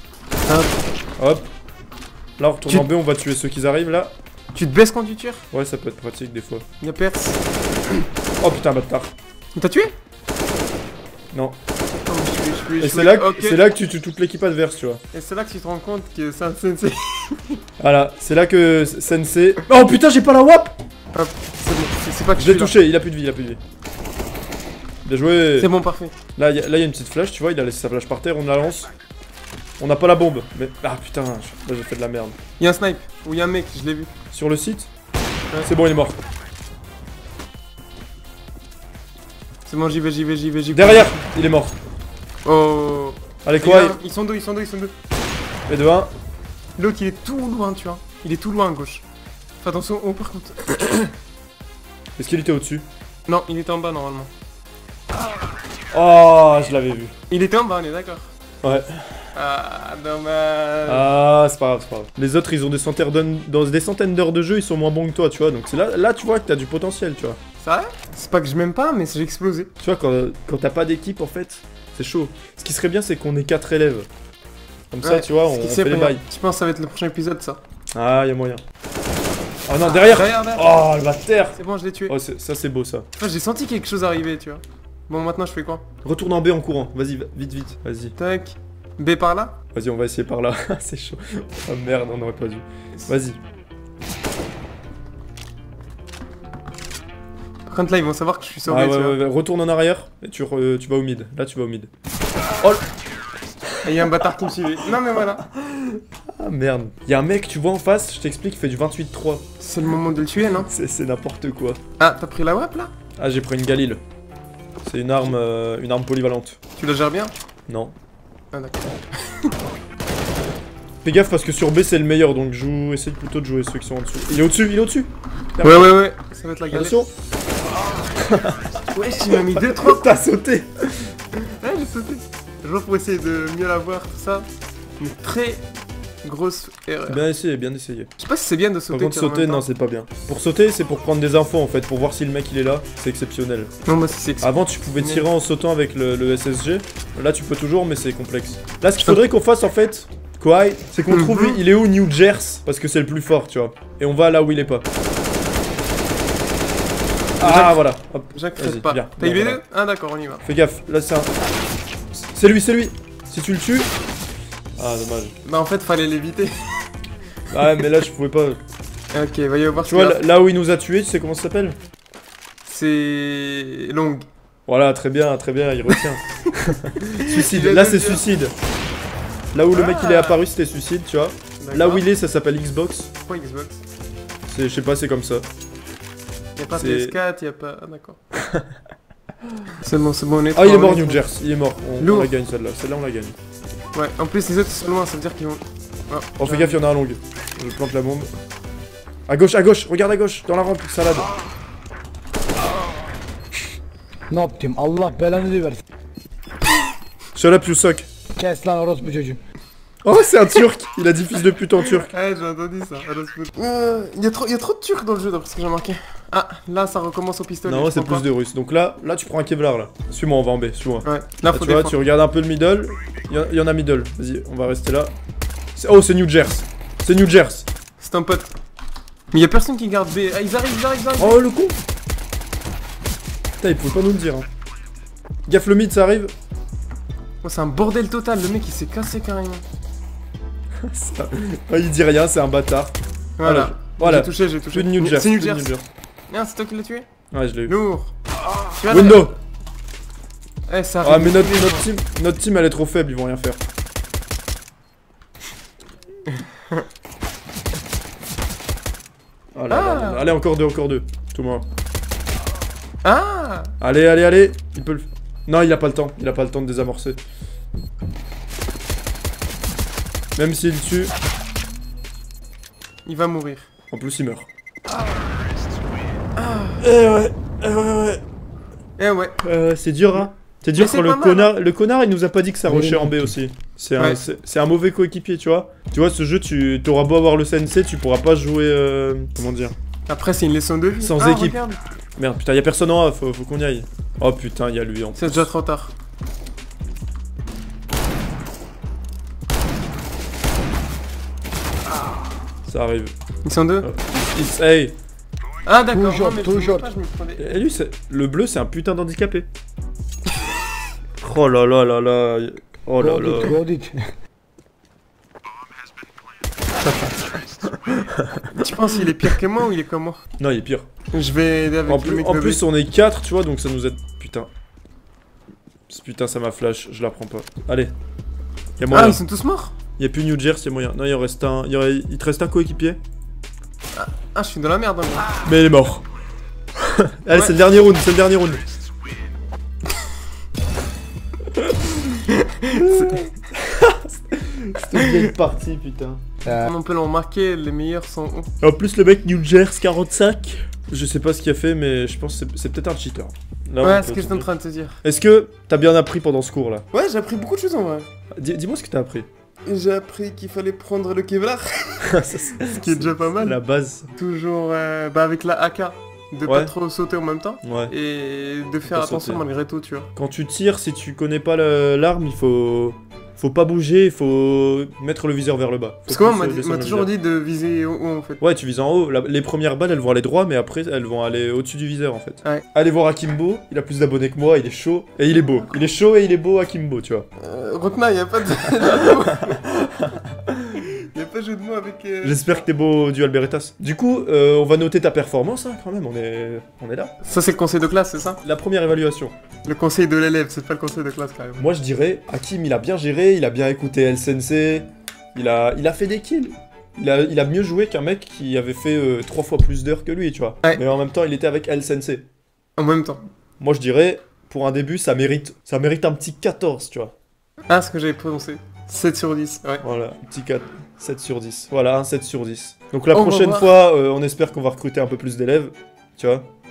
Hop. Hop. Là, on retourne Tu- en B, on va tuer ceux qui arrivent là. Tu te baisses quand tu tires? Ouais, ça peut être pratique des fois. Il y a perce. Oh putain, bâtard. Il t'a tué? Non. Je suis- je suis- je Et c'est là, là que tu tues toute l'équipe adverse, tu vois. Et c'est là que tu te rends compte que c'est un sensei. Voilà, c'est là que Sensei. Oh putain, j'ai pas la WAP Hop, c'est bon. C'est- pas que je l'ai là. touché, il a plus de vie, il a plus de vie. Bien joué. C'est bon, parfait. Là, il y, a- là, y a une petite flash, tu vois, il a laissé sa flash par terre, on la lance. On n'a pas la bombe, mais. Ah putain, là j'ai fait de la merde. Il y a un snipe. Ou il y a un mec, je l'ai vu. Sur le site Ouais. C'est bon, il est mort. C'est bon, j'y vais, j'y vais, j'y vais, j'y vais. Derrière, il est mort. Oh. Allez, quoi un- Ils sont deux, ils sont deux, ils sont deux. Et de 1. L'autre, il est tout loin, tu vois. Il est tout loin à gauche. Fais attention, oh, par contre. Est-ce qu'il était au-dessus? Non, il était en bas normalement. Oh, je l'avais vu. Il était en bas, on est d'accord. Ouais. Ah, dommage. Ah, c'est pas grave, c'est pas grave. Les autres, ils ont des centaines d'heures- dans des centaines d'heures de jeu, ils sont moins bons que toi, tu vois. Donc c'est là, là, tu vois que t'as du potentiel, tu vois. C'est vrai C'est pas que je m'aime pas, mais j'ai explosé. Tu vois, quand, quand t'as pas d'équipe, en fait, c'est chaud. Ce qui serait bien, c'est qu'on ait 4 élèves. Comme ça, tu vois, on, on fait les bails. Je pense que ça va être le prochain épisode, ça. Ah, y a moyen. Oh non, derrière Derrière, derrière. Oh, le bâtard C'est bon, je l'ai tué. Oh, ça, c'est beau, ça. Enfin, j'ai senti quelque chose arriver, tu vois. Bon, maintenant, je fais quoi? Retourne en B en courant. Vas-y, va- vite, vite. Vas-y. Tac. B par là? Vas-y, on va essayer par là. c'est chaud. Oh merde, on aurait pas dû. Vas-y. Là, ils vont savoir que je suis sauvé, Ah, tu ouais, vois. ouais, ouais. Retourne en arrière et tu, re- tu vas au mid. Là, tu vas au mid. Et il y a un bâtard qui me suivait. Non, mais voilà. Ah merde. Y a un mec, tu vois en face, je t'explique, il fait du 28-3. C'est le moment de le tuer, non? C'est c'est n'importe quoi. Ah, t'as pris la WAP, là? Ah, j'ai pris une Galil. C'est une arme, euh, une arme polyvalente. Tu la gères bien? Non. Ah, d'accord. Fais gaffe parce que sur B c'est le meilleur donc joue, essaye plutôt de jouer ceux qui sont en dessous. Il est au-dessus, il est au-dessus Ouais, ouais, ouais. Ça va être la galère. Attention Ouais, tu m'as mis 2-3 T'as sauté Ouais, j'ai sauté. Vois pour essayer de mieux la voir, tout ça. Une très grosse erreur. Bien essayé, bien essayé. Je sais pas si c'est bien de Par sauter. contre en sauter, non c'est pas bien. Pour sauter c'est pour prendre des infos en fait, pour voir si le mec il est là, c'est exceptionnel. Non, moi, c'est Avant tu pouvais tirer en sautant avec le, le SSG, là tu peux toujours mais c'est complexe. Là ce qu'il faudrait qu'on fasse en fait, quoi, c'est qu'on Mhm. trouve il est où New Jersey? Parce que c'est le plus fort tu vois. Et on va là où il est pas. Ah voilà, hop. Jacques, Vas-y, viens, T'as eu deux Ah, d'accord, on y va. Fais gaffe, là c'est un... C'est lui, c'est lui Si tu le tues... Ah dommage. Bah, en fait, fallait l'éviter. Ah ouais, mais là je pouvais pas. ok, va y voir Tu vois, là, là où il nous a tués, tu sais comment ça s'appelle? C'est. long. Voilà, très bien, très bien, il retient. suicide, là c'est suicide. Là où le mec il est Ah. apparu, c'était suicide, tu vois. Là où il est, ça s'appelle Xbox. Pourquoi Xbox? C'est, je sais pas, c'est comme ça. Y'a pas C'est- PS4, y'a pas. Ah, d'accord. C'est bon, c'est bon, on est Ah, il est mort, New. Jersey. Il est mort. On, on la gagne celle-là. Celle-là, on la gagne. Ouais, en plus les autres ils sont loin, ça veut dire qu'ils vont. Oh, fais gaffe, il y en a un long. Je plante la bombe. À gauche, à gauche, regarde à gauche, dans la rampe, salade. Ne yaptım? Allah belanı versin. Shut up, you suck. Kes lan orospu çocuğu. Oh, c'est un turc Il a dit fils de pute en turc. Ouais, j'ai entendu ça. Euh, il y, a trop- y a trop de turcs dans le jeu d'après ce que j'ai remarqué. Ah, là ça recommence au pistolet. Non, c'est plus de russes. Donc là, là, tu prends un Kevlar là. Suis-moi, on va en B, suis-moi. Ouais, là Là, faut tu vois, tu regardes un peu le middle. Il y, en- il y en a middle. Vas-y, on va rester là. Oh, c'est New Jersey. C'est New Jersey. C'est un pote. Mais y a personne qui garde B. Ah, ils arrivent, ils arrivent, ils arrivent. Oh, le con Putain, il pouvait pas nous le dire. Hein. Gaffe le mid, ça arrive. Oh, c'est un bordel total, le mec il s'est cassé carrément. Ça- Ah, il dit rien, c'est un bâtard. Voilà. Voilà. J'ai touché, j'ai touché. C'est New Jersey. Ah, c'est toi qui l'as tué Ouais, je l'ai eu. Lourd. Vois, Window Eh, ça Ah, mais notre, notre team, notre team, elle est trop faible, ils vont rien faire. Oh là là là là. Allez, encore deux, encore deux. Tout moi. Ah Allez, allez, allez. Il peut le. Non, il a pas le temps. Il a pas le temps de désamorcer. Même s'il tue, Il va mourir. en plus il meurt. Eh ouais, eh ouais, ouais. Eh ouais. Euh, c'est dur, hein. C'est dur quand le mal, connard, le connard, il nous a pas dit que ça rushait en B aussi. C'est un, Ouais. un mauvais coéquipier, tu vois. Tu vois, ce jeu, tu auras beau avoir le CNC, tu pourras pas jouer. euh, comment dire Après, c'est une leçon de vie. Sans Ah, équipe. regarde. Merde, putain, y a personne en A, faut, faut qu'on y aille. Oh putain, y a lui en C'est déjà trop tard. Ça arrive. Ils sont deux Oh. Hey Ah, d'accord. Toujours, non, mais je me toujours. pas, je me prenais- Et lui, c'est le bleu, c'est un putain d'handicapé. oh là là là là. Oh là là. Tu penses qu'il est pire que moi ou il est comme moi? Non, il est pire. Je vais aider avec En le plus, mec en plus, on est 4, tu vois, donc ça nous aide. Putain. Putain, ça m'a flash, je la prends pas. Allez. Y'a Ah, moyen. ils sont tous morts? Y'a plus New Jersey, y'a moyen. Non, il en reste un. Il, y aurait- il te reste un coéquipier. Ah, je suis dans la merde, gros. Mais il est mort. Allez, Ouais. c'est le dernier round, c'est le dernier round. C'était une vieille partie, putain. Euh, Comme on peut le remarquer, les meilleurs sont En plus, le mec New Jersey 45. Je sais pas ce qu'il a fait, mais je pense que c'est- peut-être un cheater. Là, Ouais, ce que j'étais en train de te dire. Est-ce que t'as bien appris pendant ce cours là? Ouais, j'ai appris beaucoup de choses en vrai. Dis- Dis-moi ce que t'as appris. J'ai appris qu'il fallait prendre le Kevlar, ce qui est déjà pas mal. la base. Toujours euh, bah, avec la AK, de Ouais. pas trop sauter en même temps. Ouais. Et de faire attention sauter. malgré tout, tu vois. Quand tu tires, si tu connais pas l'arme, il faut. Faut pas bouger, faut mettre le viseur vers le bas. Faut Parce que moi, on m'a euh, toujours dit de viser au haut en fait. Ouais, tu vises en haut. La- les premières balles, elles vont aller droit, mais après, elles vont aller au-dessus du viseur en fait. Ouais. Allez voir Akimbo, il a plus d'abonnés que moi, il est chaud. Et il est beau. Il est chaud et il est beau, Akimbo, tu vois. Euh, Rotna, y a pas de. y a pas de jeu de mots avec. euh, J'espère que t'es beau du Alberetas. Du coup, euh, on va noter ta performance, hein, quand même, on est, on est là. Ça, c'est le conseil de classe, c'est ça? La première évaluation. Le conseil de l'élève, c'est pas le conseil de classe quand même. Moi, je dirais, Hakim, il a bien géré, il a bien écouté El Sensei, il a, il a fait des kills. Il a, il a mieux joué qu'un mec qui avait fait euh, trois fois plus d'heures que lui, tu vois. Ouais. Mais en même temps, il était avec El Sensei. En même temps. Moi, je dirais, pour un début, ça mérite, ça mérite un petit 14, tu vois. Ah, ce que j'avais prononcé. 7 sur 10, ouais. Voilà, un petit 4, 7 sur 10. Voilà, un 7 sur 10. Donc la On prochaine fois, euh, on espère qu'on va recruter un peu plus d'élèves, tu vois.